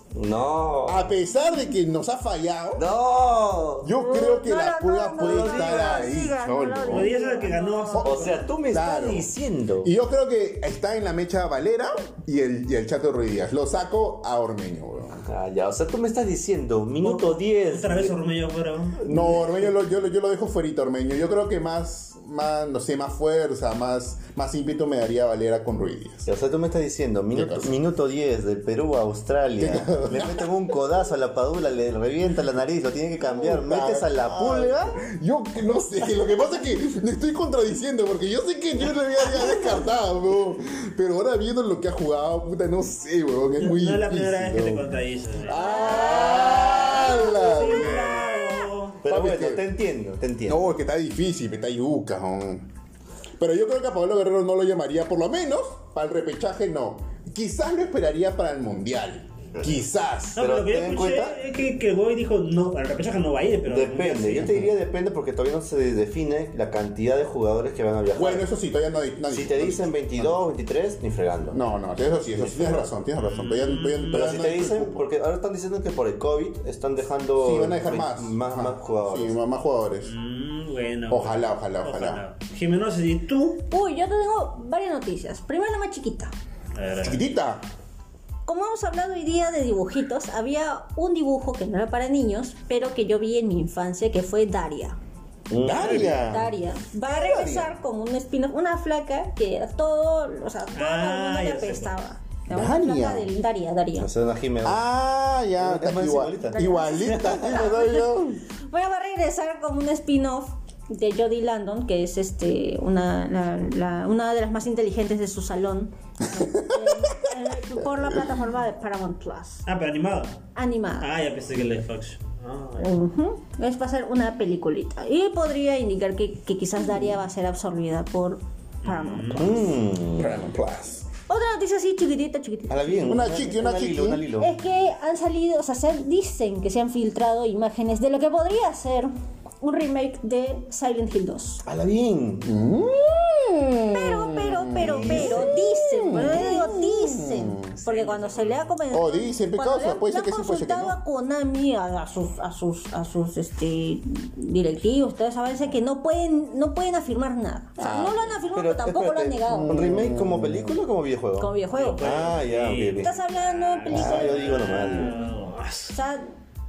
No. A pesar de que nos ha fallado, No. yo creo que no, la no, pulga no, puede no, no, estar no, ahí, digas, no, Cholo. no, Pero ya es el que ganó. O sea, tú me Claro. estás diciendo. Y yo creo que está en la mecha Valera y el, y el Chato Ruiz Díaz. Lo saco a Ormeño, weón. Ah, ya, o sea, tú me estás diciendo, minuto 10. Otra vez Ormeño afuera. ¿no? No, Ormeño lo- yo, lo- yo lo dejo fuerita, Ormeño. Yo creo que más, más, no sé, más fuerza, más, más ímpetu me daría Valera con Ruiz Díaz. O sea, tú me estás diciendo, minuto, cosa? minuto 10 del Perú a Australia, le meten un codazo a la padula, le revienta la nariz, lo tiene que cambiar, metes a la pulga. Yo que no sé, lo que pasa es que me estoy contradiciendo porque yo sé que yo lo había ya descartado, weón. Pero ahora viendo lo que ha jugado, puta, no sé, weón. Es No muy es la primera vez difícil, que te weón. contradices. ¿eh? Ah. ¡Hala! Claro. Pero Papi, bueno, que- te entiendo, te entiendo. No, es que está difícil, que está yuca, weón. Pero yo creo que a Pablo Guerrero no lo llamaría, por lo menos para el repechaje no. Quizás lo esperaría para el mundial. Quizás. No, pero Pero lo que yo ten en escuché cuenta- es que, que Boy dijo, no, al repechaje no va a ir, pero... Depende, yo te diría depende porque todavía no se define la cantidad de jugadores que van a viajar. Bueno, eso sí, todavía no hay. no hay- si te dicen 22, 23, ni fregando. No, no, eso sí, eso sí, tienes razón, tienes razón. Todavía, todavía- Pero todavía si no te hay- dicen, porque ahora están diciendo que por el COVID están dejando Sí, van a dejar ve- más. más, Ajá. más jugadores. Sí, más, más jugadores. Mm, bueno. Ojalá, ojalá, ojalá. Jimeno, si tú... Uy, yo te tengo varias noticias. Primero la más chiquita. A ver, a ver. Chiquitita. Como hemos hablado hoy día de dibujitos, había un dibujo que no era para niños, pero que yo vi en mi infancia, que fue Daria. Ah. Daria. Mm. Daria va a regresar con un spin-off, una flaca que era todo, o sea, todo Ah, el mundo le ya sé. apestaba. Era una Daria. flaca del- Daria, Daria. O sea, una Jimena. Ah, ya. Es está más, igual- igualita. Igualita, sí, me doy yo. Bueno, va a regresar como un spin-off de Jodie Landon, que es este una, la- la- una de las más inteligentes de su salón, eh, eh, por la plataforma de Paramount Plus, Ah, pero animado. animada. Ah, ya pensé que live action. Ah, Ujú. Es va a ser una peliculita. Y podría indicar que, que quizás Daria va a ser absorbida por Mm. Paramount. Plus. Paramount Plus. Otra noticia así, chiquitita, chiquitita. Ahora bien, Una chiqui, una chiqui. Lilo, una Lilo. Es que han salido, o sea, se han- dicen que se han filtrado imágenes de lo que podría ser un remake de Silent Hill 2. Ahora bien. Pero, pero, pero, pero, dicen, pero yo digo dicen, porque cuando se le ha comentado... Oh, dicen, pe cuando le causa, han- puede ser le que han sí, puede ser que consultado no. a Konami, a, a sus, a sus, a sus, este, directivos, toda esa vaina, que no pueden, no pueden afirmar nada. O sea, no lo han afirmado, Ah, pero, tampoco espérate, lo han ¿Un negado. remake como película o como videojuego? Como videojuego. Ah, ya, Sí. ok, ok. Estás hablando de películas... Ah, yo digo nomás. Ah, O sea,